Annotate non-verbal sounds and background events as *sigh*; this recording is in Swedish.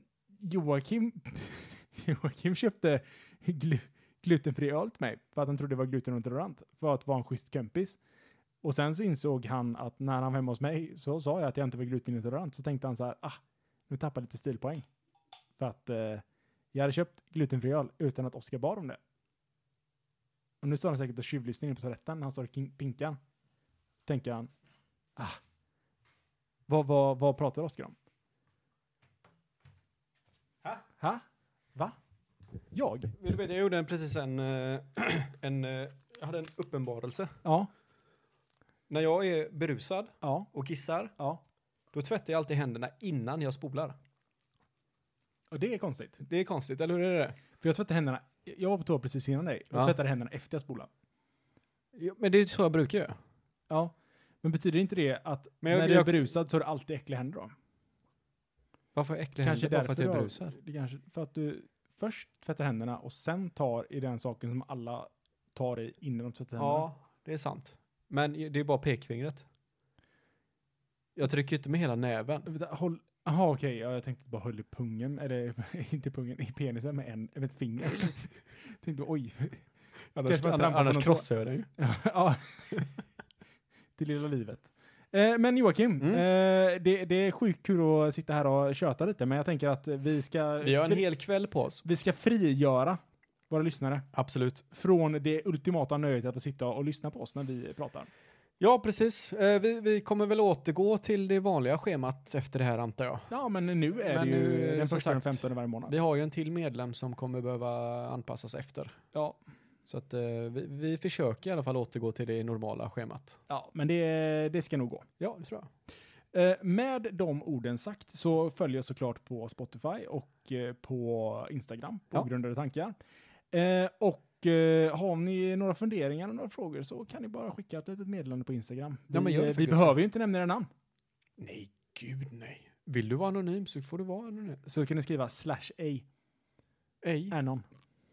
Joakim *laughs* Joakim köpte glu, glutenfri öl till mig för att han trodde det var glutenintolerant för att vara en schysst kompis. Och sen så insåg han att när han var hemma hos mig så sa jag att jag inte var glutenintolerant så tänkte han så här, ah, nu tappar jag lite stilpoäng. För att eh, jag hade köpt glutenfri öl utan att Oskar bad om det. Och nu står han säkert och tjuvlyssnar inne på toaletten när han står och kin- pinkar. Tänker han, ah, Vad, vad, vad pratar Oskar om? Ha? Ha? Va? Jag? Vill du veta, jag gjorde en, precis en, eh, *clears throat* en, eh, jag hade en uppenbarelse. Ja, När jag är berusad ja, och kissar, ja. då tvättar jag alltid händerna innan jag spolar. Och det är konstigt. Det är konstigt, eller hur är det? För jag tvättade händerna, jag var på toa precis innan dig. Jag Ja. tvättade händerna efter jag spolade. Jo, men det är så jag brukar göra. Ja. Men betyder inte det att Men jag- när du är jag- berusad så har du alltid äckliga händer då? Varför har jag äckliga Kanske händer? Bara för att jag är därför berusad. Det kanske, för att du först tvättar händerna och sen tar i den saken som alla tar i innan de tvättar händerna. Ja, det är sant. Men i- det är bara pekfingret. Jag trycker ju inte med hela näven. Vänta, Håll, aha, okej, ja, jag tänkte bara höll i pungen, eller *laughs* inte i pungen, i penisen med, en, med ett finger. *laughs* tänkte oj, Annars, man anna- trampar på någon annars tå. krossar jag den ju. ja. *laughs* det lilla livet. Eh, men Joakim, Mm. eh, det, det är sjukt kul att sitta här och köta lite, men jag tänker att vi ska, Vi har en fri- hel kväll på oss. vi ska frigöra våra lyssnare Absolut. från det ultimata nöjet att få sitta och lyssna på oss när vi pratar. Ja, precis. Eh, Vi, vi kommer väl återgå till det vanliga schemat efter det här antar jag. Ja, men nu är Men det ju nu, eh, den som första och den sagt, 15 varje månad. Vi har ju en till medlem som kommer behöva anpassas efter. Ja. Så att eh, vi, vi försöker i alla fall återgå till det normala schemat. Ja, men det, det ska nog gå. Ja, det tror jag. Eh, med de orden sagt så följer jag såklart på Spotify och eh, på Instagram, på Ja. Ogrundade tankar. Eh, och eh, har ni några funderingar och några frågor så kan ni bara skicka ett litet meddelande på Instagram. Vi, Ja, men gör det eh, för vi guds behöver ju inte nämna era namn. Nej, gud nej. Vill du vara anonym så får du vara anonym. Så kan ni skriva slash ej, Ej. är någon.